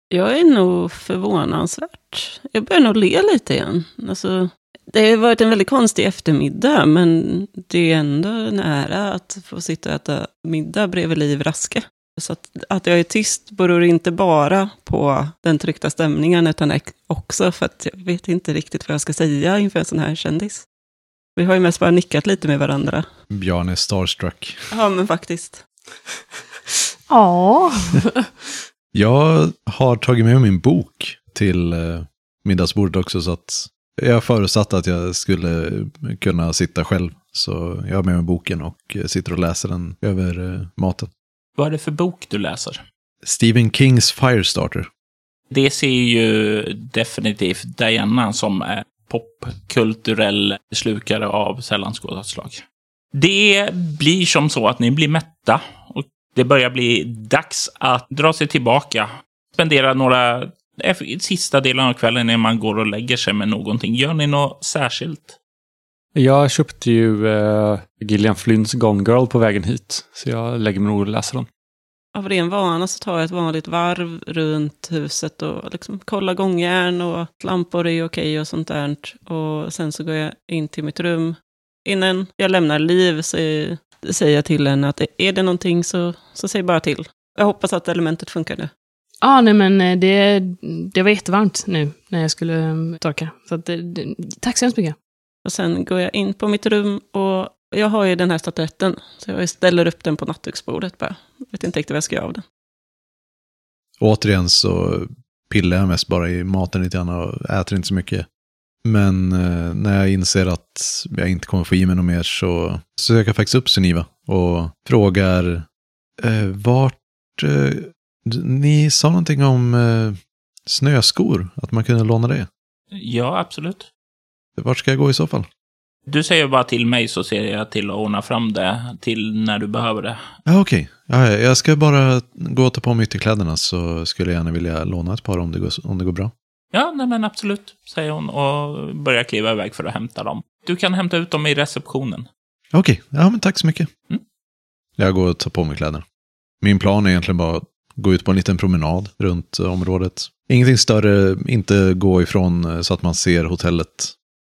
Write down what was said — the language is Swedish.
Jag är nog förvånansvärt. Jag börjar nog le lite igen. Alltså, det har varit en väldigt konstig eftermiddag, men det är ändå nära att få sitta och äta middag bredvid Liv Raske. Så att, att jag är tyst beror inte bara på den tryckta stämningen, utan också för att jag vet inte riktigt vad jag ska säga inför en sån här kändis. Vi har ju mest bara nickat lite med varandra. Björn är starstruck. Ja, men faktiskt. Ja. Jag har tagit med min bok till eh, middagsbordet också så att jag förutsatte att jag skulle kunna sitta själv. Så jag har med mig boken och eh, sitter och läser den över eh, maten. Vad är det för bok du läser? Stephen Kings Firestarter. Det ser ju definitivt Diana som är popkulturell slukare av sällan skådat slag. Det blir som så att ni blir mätta och det börjar bli dags att dra sig tillbaka. Spendera några eh, sista delen av kvällen när man går och lägger sig med någonting. Gör ni något särskilt? Jag köpte ju eh, Gillian Flynns Gone Girl på vägen hit. Så jag lägger mig nog och läser den. Av ren vana så tar jag ett vanligt varv runt huset och liksom kollar gångjärn och lampor är okej och sånt där. Och sen så går jag in till mitt rum. Innan jag lämnar liv så säger jag till henne att är det någonting så, så säg bara till. Jag hoppas att elementet funkar nu. Ja, nej men eh, det, det var jättevarmt nu när jag skulle eh, torka. Så att, det, det, tack så hemskt mycket. Och sen går jag in på mitt rum och jag har ju den här statyetten. Så jag ställer upp den på nattduksbordet bara. Jag vet inte riktigt vad jag ska göra av den. Återigen så pillar jag mest bara i maten lite grann och äter inte så mycket. Men eh, när jag inser att jag inte kommer få i mig något mer så söker jag faktiskt upp Suniva och frågar eh, vart... Eh, ni sa någonting om eh, snöskor, att man kunde låna det. Ja, absolut. Vart ska jag gå i så fall? Du säger bara till mig så ser jag till att ordna fram det till när du behöver det. Ja, okej. Ja, ja, jag ska bara gå och ta på mig ytterkläderna så skulle jag gärna vilja låna ett par om det går, om det går bra. Ja, nej men absolut, säger hon och börjar kliva iväg för att hämta dem. Du kan hämta ut dem i receptionen. Okej, ja men tack så mycket. Mm. Jag går och tar på mig kläderna. Min plan är egentligen bara att gå ut på en liten promenad runt eh, området. Ingenting större, inte gå ifrån eh, så att man ser hotellet.